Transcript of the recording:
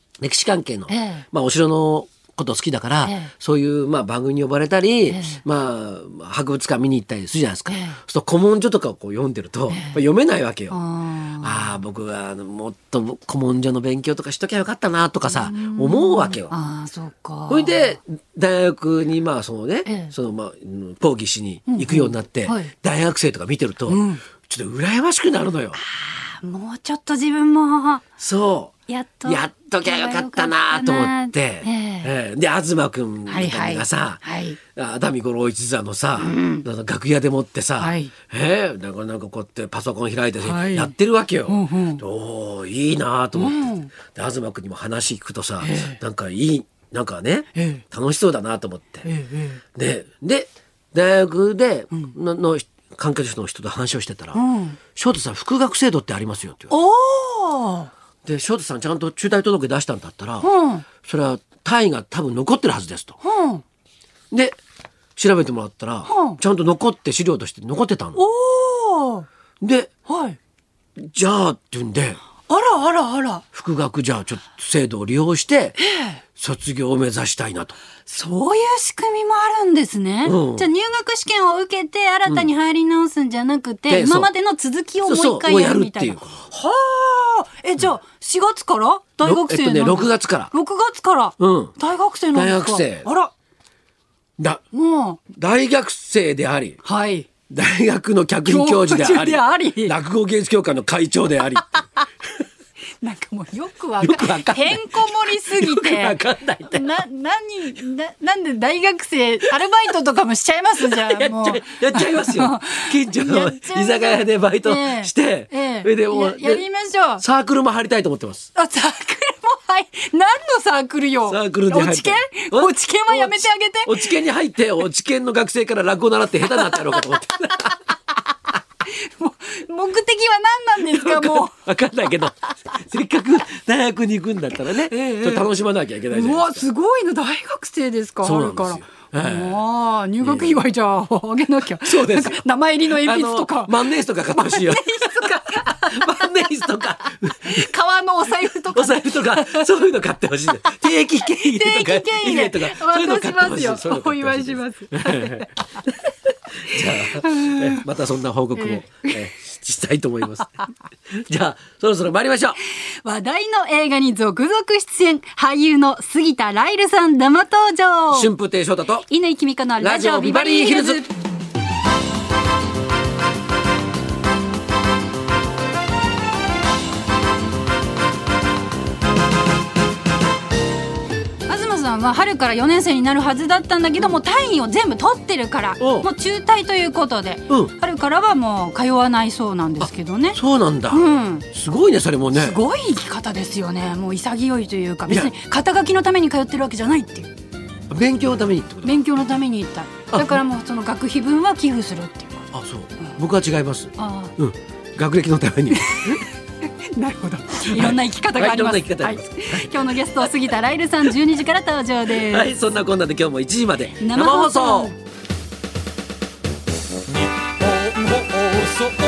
歴史関係の、ええまあ、お城のこと好きだから、ええそういう、まあ、番組に呼ばれたり、まあ、博物館見に行ったりするじゃないですか。そうすると古文書とかをこう読んでると、やっぱ読めないわけよ。ああ僕はあのもっと古文書の勉強とかしときゃよかったなとかさ思うわけよ。ああ、そうか。それで大学にまあそのね、ええそのまあうん講義しに行くようになって、うんはい大学生とか見てると、ちょっと羨ましくなるのよ。もうちょっと自分も。そうやっとやっときゃよかったなと思って、ええええで東君みたいなのがさ、はいはい熱海五郎一座のさ、あの楽屋でもってさ、はいええなんかなんかこうやってパソコン開いて、はいやってるわけよ。んうんでおおいいなと思って、で東君にも話聞くとさ、なんかいいなんかね、え楽しそうだなと思って。ええでで大学で、のの関係者の人と話をしてたら「翔太さん副学制度ってありますよ」って言われておお。で翔太さんちゃんと中退届出したんだったら、うんそれは単位が多分残ってるはずですと。うん。で調べてもらったら、うんちゃんと残って資料として残ってたの。おお。ではい。じゃあって言うんであらあらあら。復学じゃあちょっと制度を利用して卒業を目指したいなと。そういう仕組みもあるんですね。うんじゃあ入学試験を受けて新たに入り直すんじゃなくうんて、でそう今までの続きをもうそうそ一う回やるみたいをやな。るっていはあ。え、じゃあ4月から大学生ろえっとなんねで6月すかから6月から、うん大学生なんですか大学生あら、だもう。大学生でありはい。大学の客員教授であり教授であり落語芸術協会の会長でありっていうなんかもうよくわよくわかんないてんこ盛りすぎて。よくわかんないってな、何、な、なんで大学生、アルバイトとかもしちゃいますじゃや あ、っもう。ちゃやっちゃいます よ近所やのっ居ちゃいます酒屋でバイトして、ええええそれでもうややりましょうサークルも入りたいと思ってますあ、サークルもはい。何のサークルよ。サークルで入って落研落研はやめてあげて。落研に入って落研の学生から落語習って下手になってやろうかと思ってもう目的は何なんですか、もう。分かんないけ どせっかく大学に行くんだったらね、ええちょっと楽しまなきゃいけないじゃうないでわすかすごいの大学生ですかそうな春んですかよら。ええああ入学祝いじゃああげなきゃ。そうですなんか名前入りの鉛筆とあのか。万年筆とか買ってほしいよ 万年筆とか革のお財布とおか、財布とかそういうの買ってほしいの定期経費定期とか経費でとかそういうの買っ渡してまほすしいよそういうの買っおてほ祝しいいしですます。じゃあ、えまたそんな報告を、えしたいと思います。 じゃあ、そろそろ参りましょう。話題の映画に続々出演俳優の杉田ライルさん生登場。春風亭昇太と、乾きみかのラジオビバリーヒルズ。東さんは春から4年生になるはずだったんだけどもう単位を全部取ってるからおもう中退ということで、うん春からはもう通わないそうなんですけどね。そうなんだ。うんすごいね、それもね。すごい生き方ですよねもう潔いというか別にい肩書きのために通ってるわけじゃないっていう勉強のためにってこと勉強のために行っただからもうその学費分は寄付するっていうあ、そう。僕は違います。あうん。学歴のために。あなるほどいろんな生き方があります,、はいいろんな生き方があります今日のゲストは杉田ライルさん12時から登場です、はい、そんなこんなで今日も1時まで生放送生放送放